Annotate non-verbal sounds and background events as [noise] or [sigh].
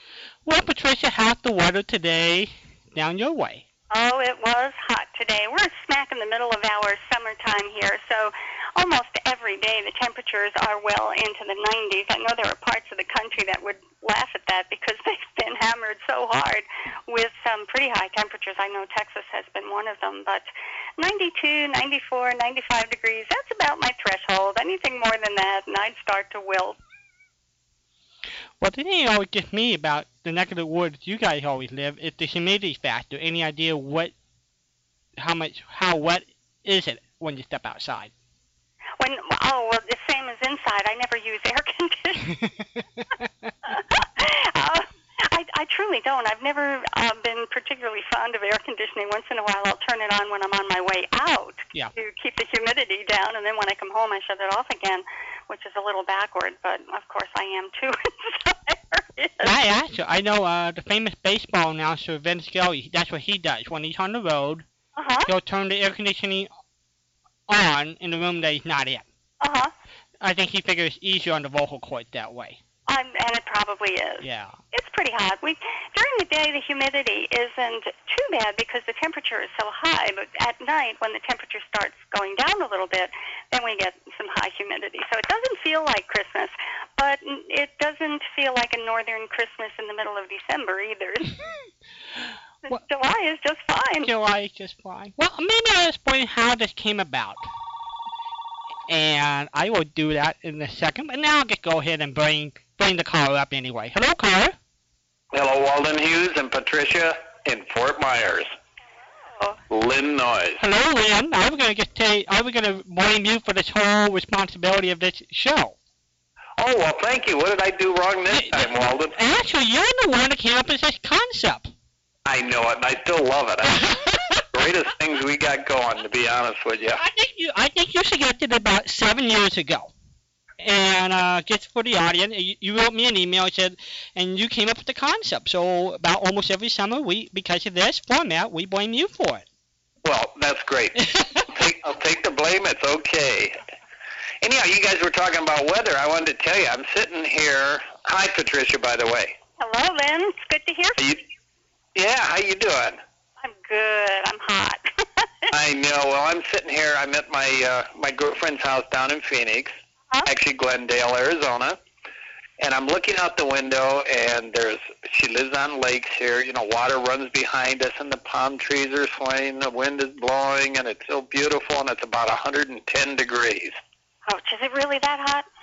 Well, Patricia, how's the weather today down your way? Oh, it was hot today. We're smack in the middle of our summertime here, so almost every day the temperatures are well into the 90s. I know there are parts of the country that would laugh at that because [laughs] they've been hammered so hard with some pretty high temperatures. I know Texas has been one of them, but 92, 94, 95 degrees, that's about my threshold. Anything more than that, and I'd start to wilt. Well, the thing that always gets me about the neck of the woods you guys always live is the humidity factor. Any idea what, how much, how wet is it when you step outside? When oh well, the same as inside. I never use air [laughs] conditioning. [laughs] uh, I, I truly don't. I've never uh, been particularly fond of air conditioning. Once in a while, I'll turn it on when I'm on my way out Yeah. to keep the humidity down, and then when I come home, I shut it off again, which is a little backward. But of course, I am too. [laughs] so there it is. I actually, I know uh, the famous baseball announcer Vin Scully. That's what he does when he's on the road. Uh-huh. He'll turn the air conditioning on in the room that he's not in. Uh-huh. I think he figures easier on the vocal cords that way. And it probably is. Yeah. It's pretty hot. We during the day the humidity isn't too bad because the temperature is so high, but at night when the temperature starts going down a little bit, then we get some high humidity. So it doesn't feel like Christmas, but it doesn't feel like a northern Christmas in the middle of December either. [laughs] [laughs] Well- July is just fine. July is just fine. Well, maybe I'll explain how this came about. And I will do that in a second, but now I'll just go ahead and bring bring the caller up anyway. Hello, caller. Hello, Walden Hughes and Patricia in Fort Myers. Oh. Lynn Noyes. Hello, Lynn. I was gonna just tell you, I was gonna blame you for this whole responsibility of this show. Oh, well, thank you. What did I do wrong this time, Walden? Actually, you're the one that came up with this concept. I know it, and I still love it. That's the [laughs] greatest things we got going, to be honest with you. I think you I think you suggested it about seven years ago. And uh, just for the audience, you, you wrote me an email said, and you came up with the concept. So about almost every summer, we because of this format, we blame you for it. Well, that's great. I'll [laughs] take, I'll take the blame. It's okay. Anyhow, you guys were talking about weather. I wanted to tell you, I'm sitting here. Hi, Patricia, by the way. Hello, Lynn. It's good to hear from you. you, yeah, how you doing? I'm good. I'm hot. [laughs] I know. Well, I'm sitting here. I'm at my uh, my girlfriend's house down in Phoenix, Huh? Actually Glendale, Arizona. And I'm looking out the window, and there's she lives on lakes here. You know, water runs behind us, and the palm trees are swaying. The wind is blowing, and it's so beautiful. And it's about 110 degrees. Oh, is it really that hot?